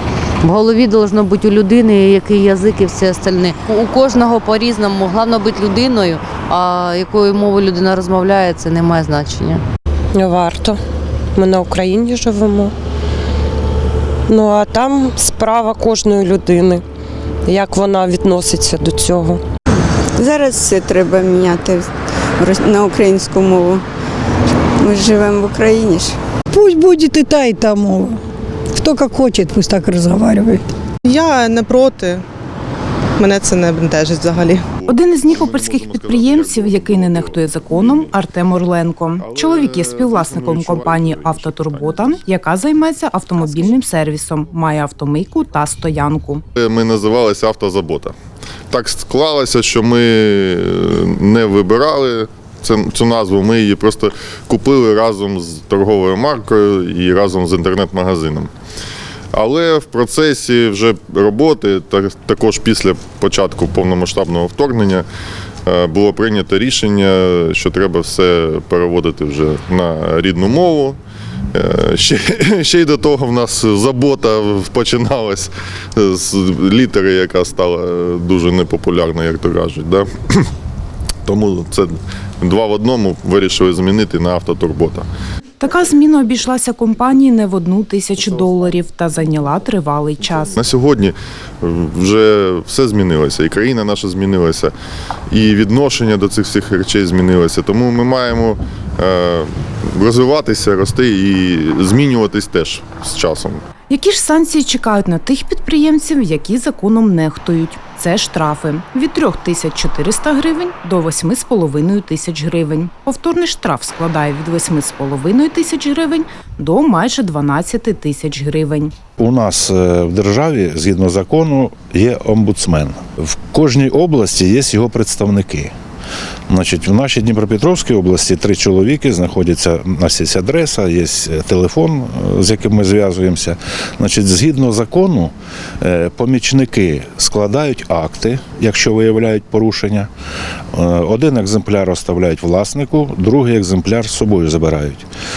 В голові должно бути у людини, який язик і все остальне. У кожного по-різному. Головне бути людиною, а якою мовою людина розмовляє, це не має значення. Варто. Ми на Україні живемо. Ну а там справа кожної людини, як вона відноситься до цього. Зараз все треба міняти в рос- на українську мову. Ми живемо в Україні ж. Пусть будет и та, и та мова. Кто как хочет, пусть так разговаривает. Я не проти. Мене це не бентежить взагалі. Один із нікопольських підприємців, який не нехтує законом, Артем Орленко. Чоловік є співвласником компанії Автотурбота, яка займається автомобільним сервісом, має автомийку та стоянку. Ми називалися автозабота. Так склалося, що ми е, не вибирали цю назву. Ми її просто купили разом з торговою маркою і разом з інтернет-магазином. Але в процесі вже роботи, також після початку повномасштабного вторгнення, е, було прийнято рішення, що треба все переводити вже на рідну мову. Е, Ще, ще й до того в нас забота починалась з літери, яка стала дуже непопулярною, як то кажуть. Да? Тому це два в одному вирішили змінити на автотурбота. Така зміна обійшлася компанії не в одну тисячу доларів та зайняла тривалий час. На сьогодні е, вже все змінилося, і країна наша змінилася, і відношення до цих всіх речей змінилося. Тому ми маємо е, розвиватися, рости і змінюватись теж з часом. Які ж санкції чекають на тих підприємців, які законом нехтують? Це штрафи від 3400 гривень до 8,5 тисяч гривень. Повторний штраф складає від 8,5 тисяч гривень до майже 12 тисяч гривень. У нас е, в державі, згідно закону, є омбудсмен. В кожній області є його представники. Значить, в нашій Дніпропетровській області три чоловіки знаходяться. У нас є адреса, є телефон, е, з яким ми зв'язуємося. Значить, згідно закону, е, помічники складають акти, якщо виявляють порушення. Е, Один екземпляр оставляють власнику, другий екземпляр з собою забирають.